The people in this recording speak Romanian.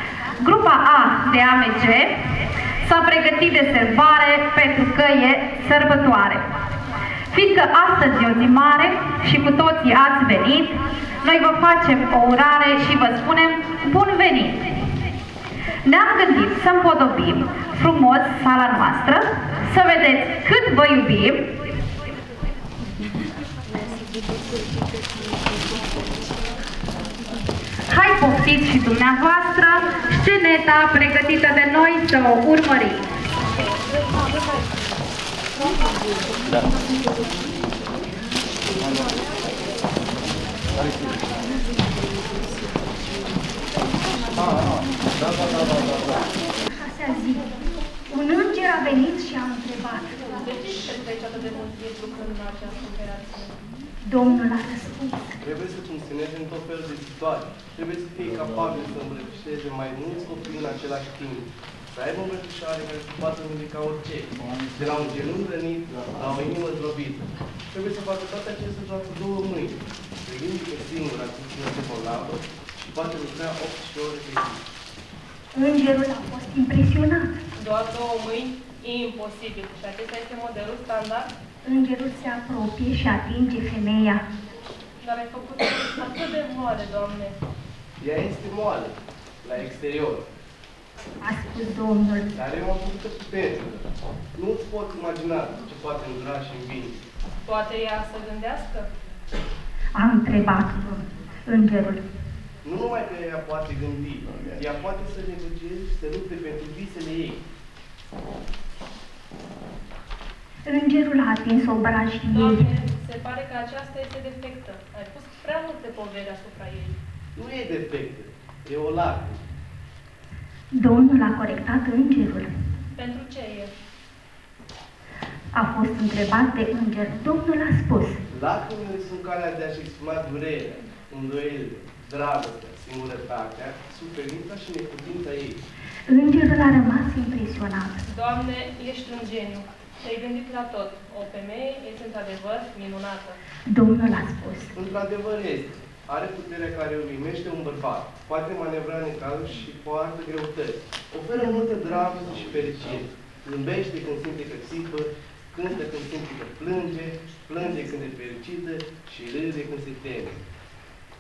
grupa A de AMG s-a pregătit de servare pentru că e sărbătoare. Fiindcă astăzi e o zi mare și cu toții ați venit, noi vă facem o urare și vă spunem bun venit! Ne-am gândit să împodobim frumos sala noastră, să vedeți cât vă iubim Hai poftiți și dumneavoastră sceneta pregătită de noi să o urmăriți. Da. Șasea zi, un înger a venit și a întrebat. De ce sunteți atât de mult timp lucrând la această operație? Domnul a răspuns. Trebuie să funcționeze în tot felul de situații. Trebuie să fie capabil să îmbrățișeze mai mulți copii în același timp. Să aibă o îmbrățișare care să poată ridica orice. De la un genunchi rănit la o inimă zdrobită. Trebuie să facă toate acestea doar cu două mâini. Se ridică singur atunci de bolnavă și poate lucra 8 ore de zi. Îngerul a fost impresionat. Doar două mâini? Imposibil. Și acesta este modelul standard? Îngerul se apropie și atinge femeia. Dar ai făcut atât de moale, Doamne. Ea este moale, la exterior. A spus Domnul. Dar eu am făcut-o puternică. Nu-ți pot imagina ce poate îndura și învinge. Poate ea să gândească? A întrebat îngerul. Nu numai că ea poate gândi, ea poate să negocieze și să lupte pentru visele ei. Îngerul a atins obrajii ei. Doamne, se pare că aceasta este defectă. Ai pus prea multe poveri asupra ei. Nu e defectă, e o lacrimi. Domnul a corectat îngerul. Pentru ce e? A fost întrebat de înger. Domnul a spus. Lacrimile sunt calea de a-și exprima durerea, îndoielile, dragostea, singurătatea, suferința și neputința ei. Îngerul a rămas impresionat. Doamne, ești un geniu. Te-ai gândit la tot. O femeie este într-adevăr minunată. Domnul a spus. Într-adevăr este. Are puterea care o uimește un bărbat. Poate manevra în necazuri și poartă greutăți. Oferă multă dragoste și fericire. Zâmbește când simte că țipă, cântă când simte că plânge, plânge când e fericită și râde când se teme.